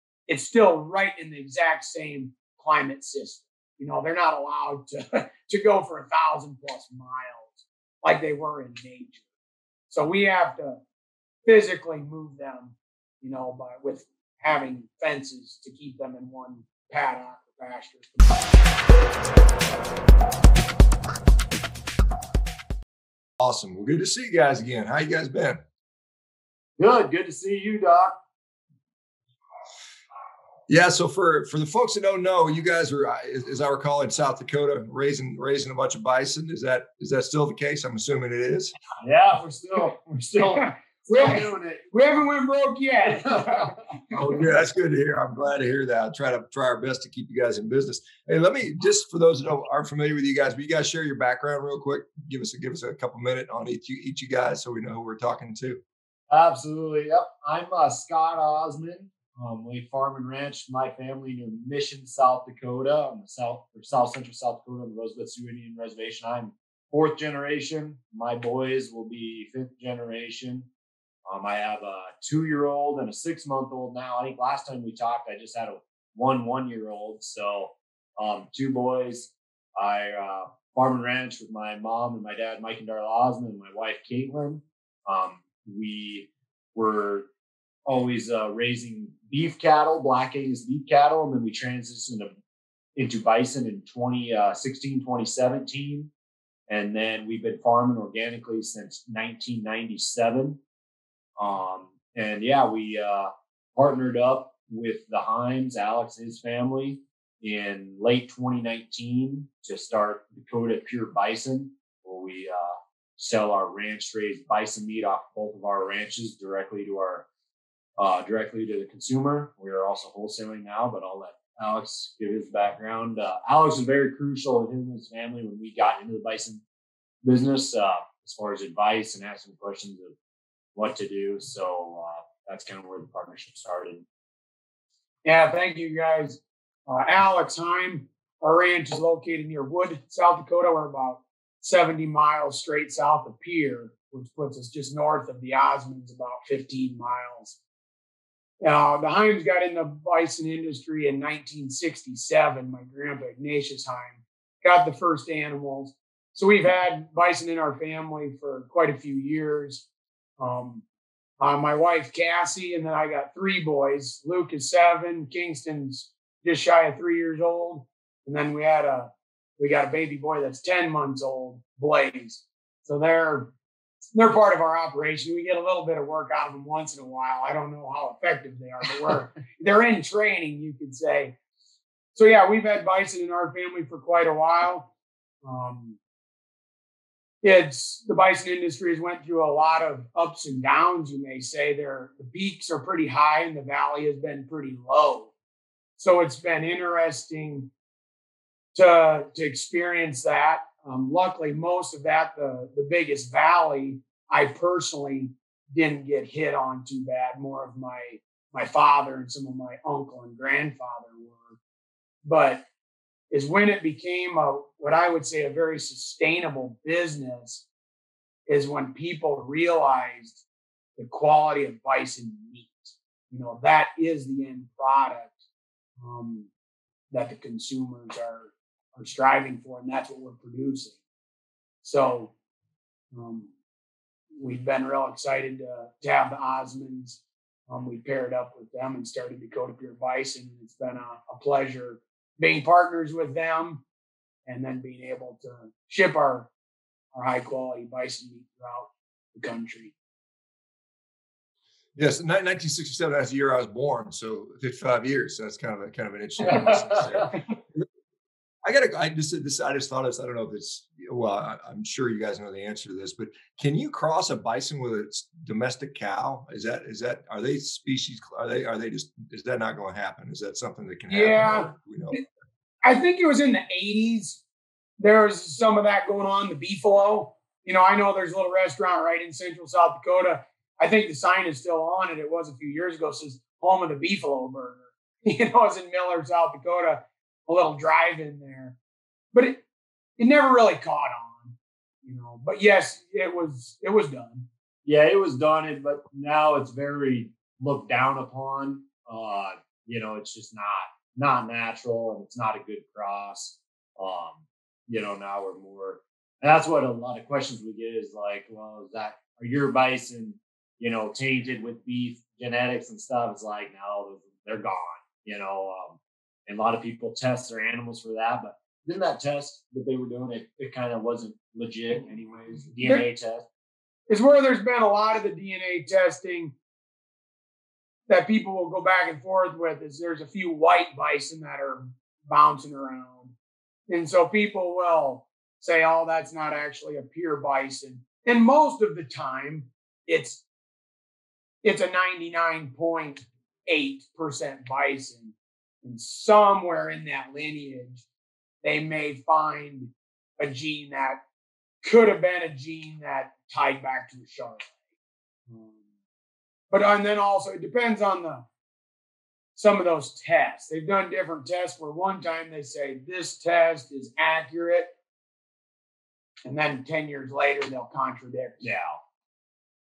it's still right in the exact same climate system. You know, they're not allowed to, to go for a thousand plus miles like they were in nature. So we have to physically move them, you know, by with having fences to keep them in one paddock or pasture. Awesome. Well, good to see you guys again. How you guys been? Good. Good to see you, Doc. Yeah. So for for the folks that don't know, you guys are, as I recall, in South Dakota, raising raising a bunch of bison. Is that is that still the case? I'm assuming it is. Yeah, we're still we're still we haven't, it. We haven't went broke yet. oh, yeah, that's good to hear. I'm glad to hear that. I'll try to try our best to keep you guys in business. Hey, let me just for those that aren't familiar with you guys, will you guys share your background real quick? Give us a give us a couple minutes on each each you guys so we know who we're talking to. Absolutely. Yep. I'm uh, Scott Assman. Um, we farm and ranch my family near Mission, South Dakota, on the south or south central South Dakota on the Rosebud Sioux Indian Reservation. I'm fourth generation. My boys will be fifth generation. Um, I have a two year old and a six month old now. I think last time we talked, I just had a one one year old. So um, two boys. I uh, farm and ranch with my mom and my dad, Mike and Darla Assman, and my wife, Caitlin. Um, we were always uh, raising beef cattle, Black Angus beef cattle, and then we transitioned to, into bison in 2016, uh, 2017. And then we've been farming organically since 1997. Um, and yeah, we uh, partnered up with the Heims, Alex his family, in late 2019 to start Dakota Pure Bison, where we uh, sell our ranch raised bison meat off both of our ranches directly to our uh, directly to the consumer. We are also wholesaling now, but I'll let Alex give his background. Uh, Alex was very crucial with him and his family when we got into the bison business uh, as far as advice and asking questions of what to do. So uh, that's kind of where the partnership started. Yeah, thank you guys. Uh, Alex Heim, our ranch is located near Wood, South Dakota. We're about 70 miles straight south of Pierre, which puts us just north of the Assmans, about 15 miles. Uh, the Heims got in the bison industry in 1967. My grandpa Ignatius Heim got the first animals. So we've had bison in our family for quite a few years. Um, uh, my wife Cassie, and then I got three boys. Luke is seven. Kingston's just shy of three years old, and then we had a we got a baby boy that's ten months old, Blaze. So they're they're part of our operation. We get a little bit of work out of them once in a while. I don't know how effective they are, but we're they're in training, you could say. So yeah, we've had bison in our family for quite a while. Um, it's the bison industry has went through a lot of ups and downs you may say. There the peaks are pretty high and the valley has been pretty low. So it's been interesting to to experience that. Um, luckily most of that the the biggest valley i personally didn't get hit on too bad. More of my my father and some of my uncle and grandfather were. But is when it became a what I would say a very sustainable business is when people realized the quality of bison meat. You know, that is the end product um, that the consumers are are striving for, and that's what we're producing. So um, we've been real excited to, to have the Assmans. Um, we paired up with them and started Dakota Pure Bison. It's been a, a pleasure being partners with them and then being able to ship our our high quality bison meat throughout the country. Yes, 1967. That's the year I was born, so 55 years. So that's kind of a kind of an interesting. I got to. I just this. I just thought this. I don't know if it's. Well, I, am sure you guys know the answer to this, but can you cross a bison with a domestic cow? Is that is that are they species? Are they are they just? Is that not going to happen? Is that something that can happen? Yeah, we know. I think it was in the 80s. There was some of that going on, the Beefalo. You know, I know there's a little restaurant right in central South Dakota. I think the sign is still on it. It was a few years ago, says home of the Beefalo burger. You know, it's in Miller, South Dakota, a little drive in there. But it it never really caught on, you know. But yes, it was it was done. yeah, it was done, it but now it's very looked down upon. Uh, you know, it's just not not natural and it's not a good cross. Um, you know, now we're more and that's what a lot of questions we get is like, well, is that are your bison, you know, tainted with beef genetics and stuff? It's like, no, they're gone, you know. Um, and a lot of people test their animals for that, but didn't that test that they were doing it, it kind of wasn't legit anyways, DNA test. Is where there's been a lot of the DNA testing that people will go back and forth with is there's a few white bison that are bouncing around. And so people will say, oh, that's not actually a pure bison. And most of the time, it's it's a 99.8% bison. And somewhere in that lineage, they may find a gene that could have been a gene that tied back to a Charolais. Um, but and then also it depends on the some of those tests. They've done different tests where one time they say this test is accurate, and then 10 years later they'll contradict. Yeah.